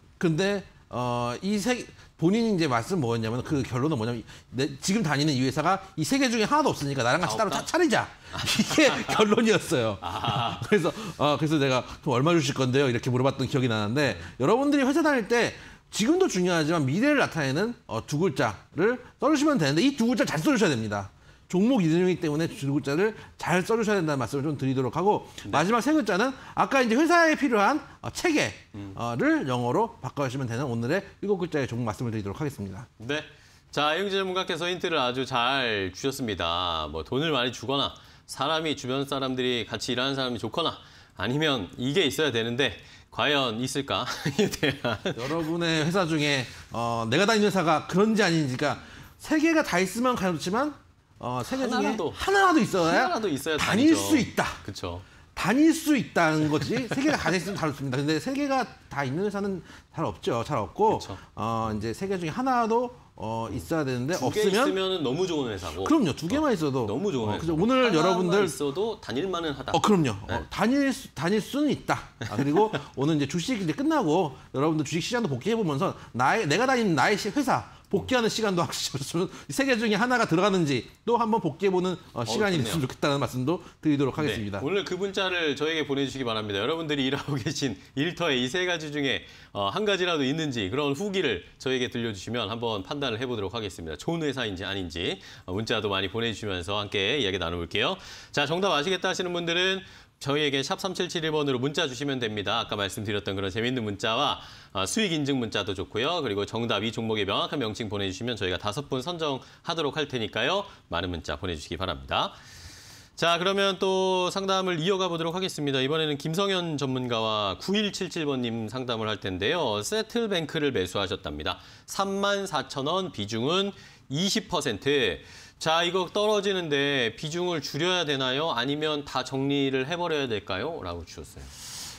근데 어 이 세 본인이 이제 말씀 뭐였냐면 그 결론은 뭐냐면 내, 지금 다니는 이 회사가 이 세 개 중에 하나도 없으니까 나랑 같이 아, 따로? 차, 차리자 이게 결론이었어요. 아. 그래서 어 그래서 내가 그럼 얼마 주실 건데요 이렇게 물어봤던 기억이 나는데 여러분들이 회사 다닐 때 지금도 중요하지만 미래를 나타내는 어, 두 글자를 써주시면 되는데 이 두 글자 잘 써주셔야 됩니다. 종목 이름이기 때문에 두 글자를 잘 써주셔야 된다는 말씀을 좀 드리도록 하고 마지막 세 글자는 아까 이제 회사에 필요한 어, 체계를 영어로 바꿔주시면 되는 오늘의 일곱 글자의 종목 말씀을 드리도록 하겠습니다. 네. 자, 이영재 전문가께서 힌트를 아주 잘 주셨습니다. 뭐 돈을 많이 주거나 사람이 주변 사람들이 같이 일하는 사람이 좋거나 아니면 이게 있어야 되는데 과연 있을까? 대한 여러분의 회사 중에 어, 내가 다니는 회사가 그런지 아닌지가 세 개가 다 있으면 가능하지만 어, 세개 중에 하나라도. 하나라도 있어야 하나라도 있어야 다닐 다니죠. 수 있다. 그렇죠. 다닐 수 있다는 거지 세 개가 다 있으면 다릅니다. 근데 세 개가 다 있는 회사는 잘 없죠. 잘 없고 그쵸. 어, 이제 세개 중에 하나도 어, 있어야 되는데 두개 없으면 있으면 너무 좋은 회사고. 그럼요 두 개만 있어도 너무 좋은 어, 회사. 오늘 여러분들 있어도 다닐만은 하다. 어 그럼요. 네. 어, 다닐 수, 다닐 수는 있다. 아, 그리고 오늘 이제 주식 이제 끝나고 여러분들 주식 시장도 복귀해 보면서 나의 내가 다니는 나의 시- 회사 복귀하는 시간도 하시면 세개 중에 하나가 들어가는지 또 한번 복귀해 보는 어, 시간이 좋네요. 됐으면 좋겠다는 말씀도 드리도록 하겠습니다. 네, 오늘 그 문자를 저에게 보내주시기 바랍니다. 여러분들이 일하고 계신 일터에 이 세 가지 중에 어, 한 가지라도 있는지 그런 후기를 저에게 들려주시면 한번 판단을 해보도록 하겠습니다. 좋은 회사인지 아닌지 어, 문자도 많이 보내주시면서 함께 이야기 나눠볼게요. 자, 정답 아시겠다 하시는 분들은 저희에게 샵 3771번으로 문자 주시면 됩니다. 아까 말씀드렸던 그런 재밌는 문자와 어, 수익 인증 문자도 좋고요. 그리고 정답 이 종목의 명확한 명칭 보내주시면 저희가 다섯 분 선정하도록 할 테니까요. 많은 문자 보내주시기 바랍니다. 자, 그러면 또 상담을 이어가 보도록 하겠습니다. 이번에는 김성현 전문가와 9177번님 상담을 할 텐데요. 세틀뱅크를 매수하셨답니다. 34,000원 비중은 20%. 자, 이거 떨어지는데 비중을 줄여야 되나요? 아니면 다 정리를 해버려야 될까요? 라고 주셨어요.